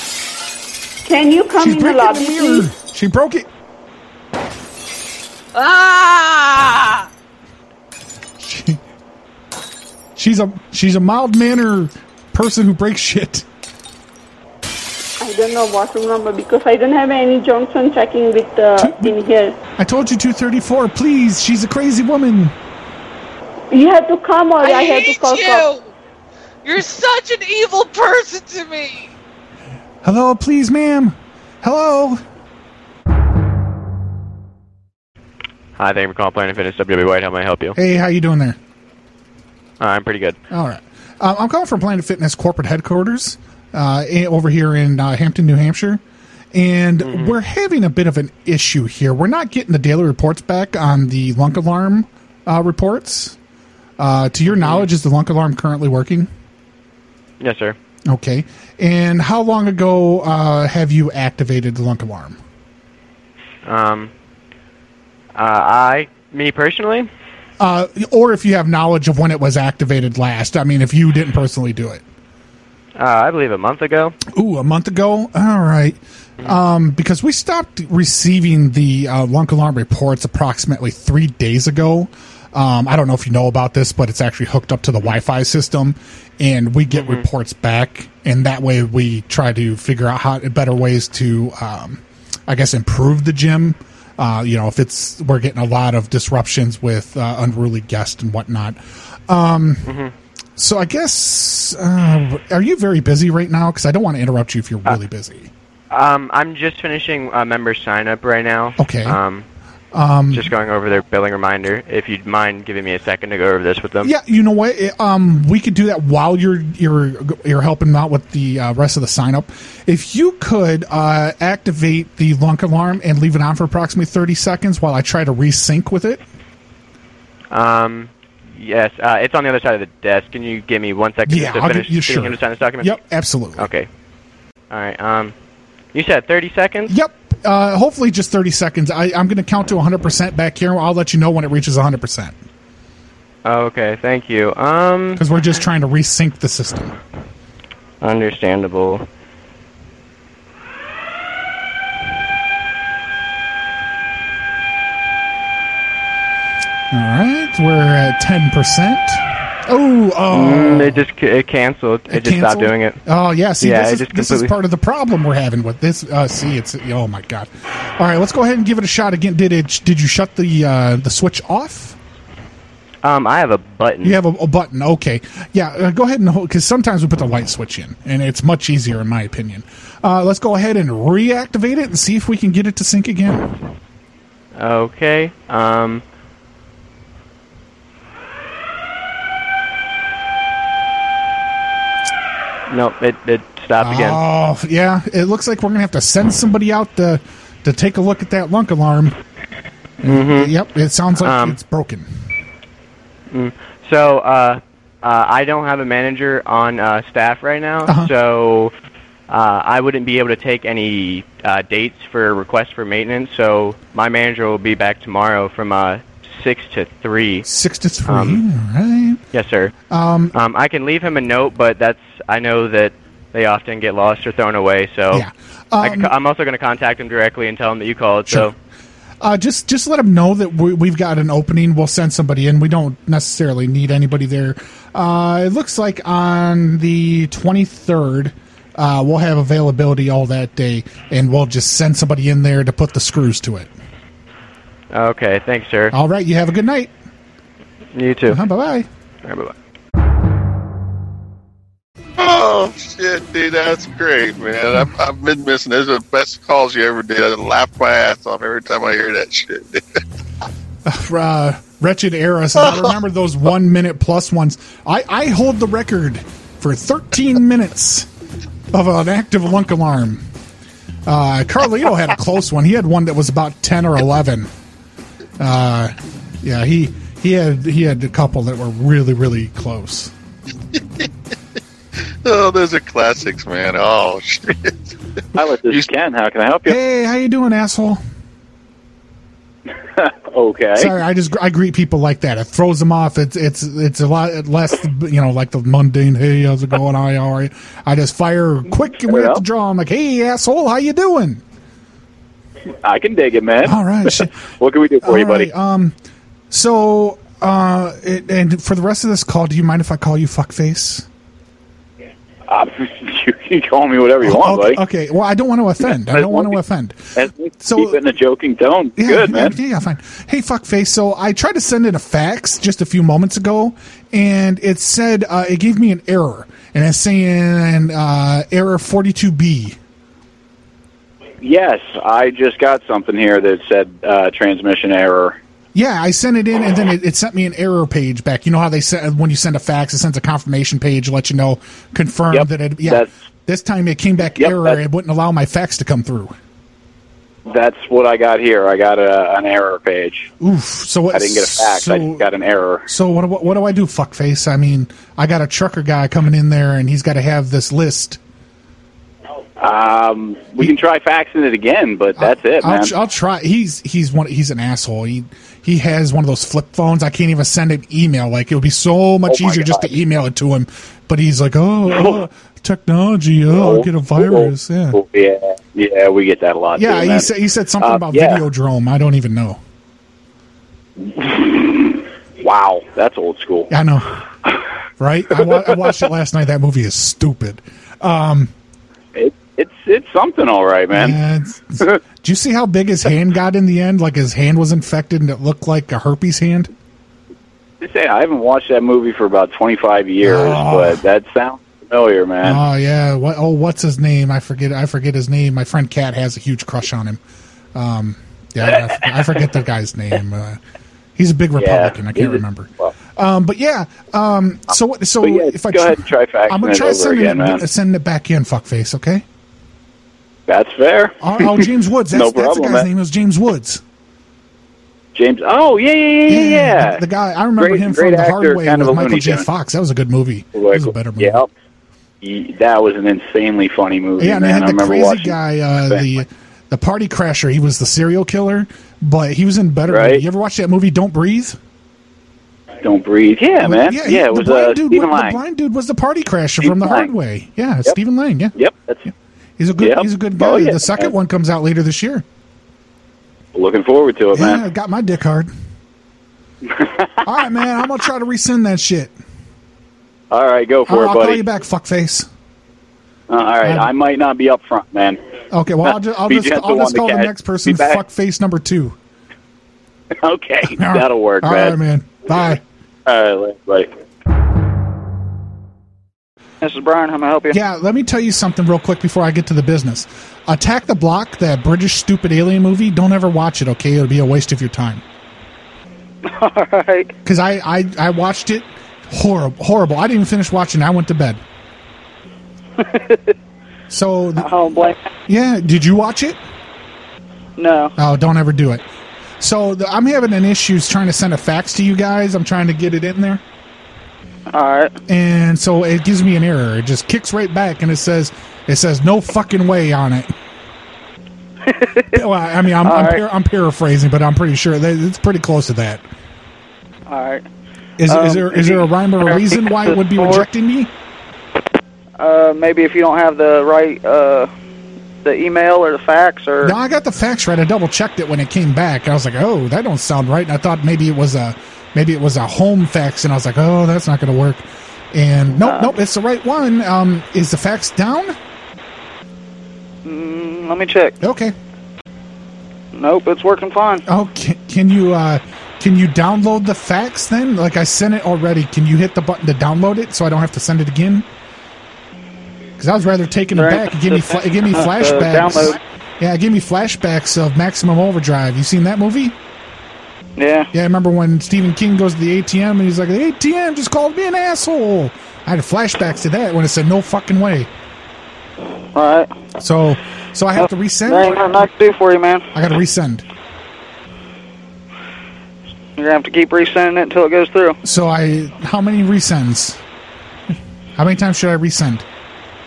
can you come She's in the breaking lobby, the mirror. please? She broke it. Ah! She's a she's a mild manner person who breaks shit. I don't know what room number because I don't have any Johnson checking with uh, in here. I told you two thirty four. Please, she's a crazy woman. You have to come or I, I, have hate to call you. You're such an evil person to me. Hello, please, ma'am. Hello. Hi, thank you for calling Planet Fitness. W. White, how may I help you? Hey, how you doing there? Uh, I'm pretty good. All right. Um, I'm calling from Planet Fitness corporate headquarters uh, in- over here in uh, Hampton, New Hampshire. And we're having a bit of an issue here. We're not getting the daily reports back on the lunk alarm uh, reports. Uh, to your knowledge, is the lunk alarm currently working? Yes, sir. Okay. And how long ago uh, have you activated the lunk alarm? Um, uh, I, me personally, Uh, or if you have knowledge of when it was activated last. I mean, if you didn't personally do it. uh, I believe a month ago. Ooh, a month ago. All right. Um, because we stopped receiving the uh, lunk alarm reports approximately three days ago. Um, I don't know if you know about this, but it's actually hooked up to the Wi-Fi system, and we get reports back, and that way we try to figure out how better ways to, um, I guess, improve the gym. Uh, you know, if it's we're getting a lot of disruptions with uh, unruly guests and whatnot. Um, Mm-hmm. so I guess uh, are you very busy right now? Because I don't want to interrupt you if you're Uh, really busy. Um, I'm just finishing a member sign up right now. Okay. Um, Um, just going over their billing reminder. If you'd mind giving me a second to go over this with them. yeah, you know what? It- um, we could do that while you're you're you're helping them out with the uh, rest of the sign up. If you could uh, activate the lunk alarm and leave it on for approximately thirty seconds while I try to resync with it. Um, yes. Uh, it's on the other side of the desk. Can you give me one second Yeah, to I'll finish give you- getting sure. him to sign this document? Yep, absolutely. Okay. All right. Um, you said 30 seconds. Yep. Uh, hopefully, just thirty seconds. I, I'm going to count to 100 percent back here. I'll let you know when it reaches 100 percent Okay. Thank you. Um, because we're just trying to resync the system. understandable. All right, we're at ten percent. Oh, oh. Mm, it just c- it canceled. It, just stopped canceled? doing it. Oh yeah, see, yeah, this, it is, just this completely. is part of the problem we're having with this. Uh, see, it's oh my god. All right, let's go ahead and give it a shot again. Did it? Did you shut the uh, the switch off? um, I have a button. You have a, a button. Okay, yeah. Uh, go ahead and hold because sometimes we put the light switch in, and it's much easier in my opinion. Uh, let's go ahead and reactivate it and see if we can get it to sync again. Okay. Um. Nope, it, it stopped again. Oh yeah, it looks like we're gonna have to send somebody out to to take a look at that lunk alarm. Mhm. Yep, it sounds like Um, it's broken. Mm. So, uh, uh, I don't have a manager on uh, staff right now, Uh-huh. so uh, I wouldn't be able to take any uh, dates for requests for maintenance. So, my manager will be back tomorrow from uh, six to three. Six to three. Um, all right. Yes, sir. Um, Um, I can leave him a note, but that's I know that they often get lost or thrown away. So, I, Um, am also going to contact him directly and tell him that you called. Sure. So, Uh, just just let them know that we, we've got an opening. We'll send somebody in. We don't necessarily need anybody there. Uh, it looks like on the 23rd, uh, we'll have availability all that day, and we'll just send somebody in there to put the screws to it. okay, thanks, sir. All Uh-huh. right, you have a good night. You too. Bye bye. All right, bye-bye. Oh shit, dude, that's great, man. I've, I've been missing. Those are the best calls you ever did. I laugh my ass off every time I hear that shit. dude. Uh, Wretched Era says, I remember those one minute plus ones. I, I hold the record for 13 minutes of an active lunk alarm. Uh, Carlito had a close one. He had one that was about 10 or 11. Uh, yeah, he he had he had a couple that were really really close. oh, those are classics, man. Oh shit. Hi, this is Ken. How can I help you? Hey, how you doing, asshole? okay. Sorry, I just I greet people like that. It throws them off. It's it's it's a lot less, you know, like the mundane. Hey, how's it going? How are you? I just fire quick and we have to draw. I'm like, hey, asshole, how you doing? I can dig it, man. All right. what can we do for you, All buddy? right, um, so uh, it, and for the rest of this call, do you mind if I call you fuckface? Uh, you can call me whatever you want, Oh, okay, buddy. okay. Well, I don't want to offend. I don't want to offend. So, Keep it in a joking tone. Yeah, Good, yeah, man. Yeah, yeah, fine. Hey, fuckface. So I tried to send in a fax just a few moments ago, and it said uh, it gave me an error, and it's saying uh, error forty two B. Yes, I just got something here that said uh, transmission error. Yeah, I sent it in, and then it, it sent me an error page back. You know how they send when you send a fax, it sends a confirmation page, let you know, confirm that it. Yeah, this time it came back error. It wouldn't allow my fax to come through. That's what I got here. I got a, an error page. Oof. So what? I didn't get a fax. so- I just got an error. So what, do- what do I do, fuckface? I mean, I got a trucker guy coming in there, and he's got to have this list. Um, we can try faxing it again, but that's it, I'll, man. tr- I'll try. He's he's one. He's an asshole. He he has one of those flip phones. I can't even send him email. Like it would be so much Oh my easier just to email it to him. But he's like, oh, oh, technology. Oh, I'll get a virus. Yeah. yeah, yeah, we get that a lot. Yeah, too, he man. said, he said something Uh, about yeah. Videodrome. I don't even know. Wow, that's old school. I know. Right? I, wa- I watched it last night. That movie is stupid. Um, It, it's it's something, all right, man. yeah, it's- it's- do you see how big his hand got in the end? Like his hand was infected and it looked like a herpes hand? Just say I haven't watched that movie for about twenty five years, but that sounds familiar, man. Oh yeah. What, oh, what's his name? I forget. I forget his name. My friend Kat has a huge crush on him. Um, yeah, I, forget, I forget the guy's name. Uh, he's a big Republican. I he's can't a- remember. Um, but yeah. Um, so what- so But yeah, if I go ahead and try faxing I'm gonna it try over sending again, it, man. sending it back in. Fuckface. Okay. That's fair. Oh, oh, James Woods. That's, no that's problem, the guy's man. name. It was James Woods. James. Oh yeah, yeah, yeah, yeah. yeah. The, the guy I remember Great- him from great The actor, Hard Way kind of with a Michael Looney J. Tune. Fox. That was a good movie. Like, Yeah. Ye- That was an insanely funny movie, Yeah, and they man. had I the remember crazy watching. guy, uh, the the party crasher. He was the serial killer, but he was in better. Right. You ever watch that movie? Don't breathe. Don't breathe. Yeah, man. Yeah, he- it was the blind uh, dude. Stephen wa- the Lang. blind dude was the party crasher Stephen from the Hard Lang. Way. Yeah, Stephen Lang. Yeah. Yep. That's, He's a good. Yep. He's a good guy. Oh, yeah, the second man. one comes out later this year. Looking forward to it, Yeah, Oh, man. got my dick hard. All right, man. I'm gonna try to resend that shit. All right, go for I'll, it, I'll buddy. call you back, fuckface. Uh, all right, I might not be up front, man. Okay, well, I'll just, I'll Be just, I'll gentle just on call the cat. next person Be back. fuckface number two. Okay, that'll work, All man. right, man. Bye. All right, buddy. This is Brian. How may I help you? Yeah, let me tell you something real quick before I get to the business. Attack the Block, that British stupid alien movie, don't ever watch it, okay? It'll be a waste of your time. Alright. Because I, I, I watched it horrible. horrible. I didn't even finish watching it. I went to bed. so. I don't blame Yeah, did you watch it? No. Oh, don't ever do it. So the, I'm having an issues trying to send a fax to you guys. I'm trying to get it in there. All right. And so it gives me an error. It just kicks right back and it says it says no fucking way on it. well, I mean, I'm I'm, Alright. par- I'm paraphrasing, but I'm pretty sure that it's pretty close to that. All right. Is, Um, is there is there a rhyme or a reason why it would be rejecting me? Uh, maybe if you don't have the right uh, the email or the fax or No, I got the facts right. I double checked it when it came back. I was like, oh, that don't sound right. And I thought maybe it was a maybe it was a home fax, and I was like, oh, that's not going to work. And Uh. nope, nope, it's the right one. Um, is the fax down? Mm, let me check. Okay. Nope, it's working fine. Oh, can, can you uh, can you download the fax then? Like I sent it already. Can you hit the button to download it so I don't have to send it again? Because I was rather taken Right. aback. It gave me fla- it gave me Uh, flashbacks. download. yeah, it gave me flashbacks of Maximum Overdrive. You seen that movie? Yeah. Yeah, I remember when Stephen King goes to the ATM and he's like, "The ATM just called me an asshole." I had flashbacks to that when it said, "No fucking way." All right. So, so I have to resend. There ain't nothing I can do for you, man. I got to resend. You're gonna have to keep resending it until it goes through. So I, how many resends? How many times should I resend?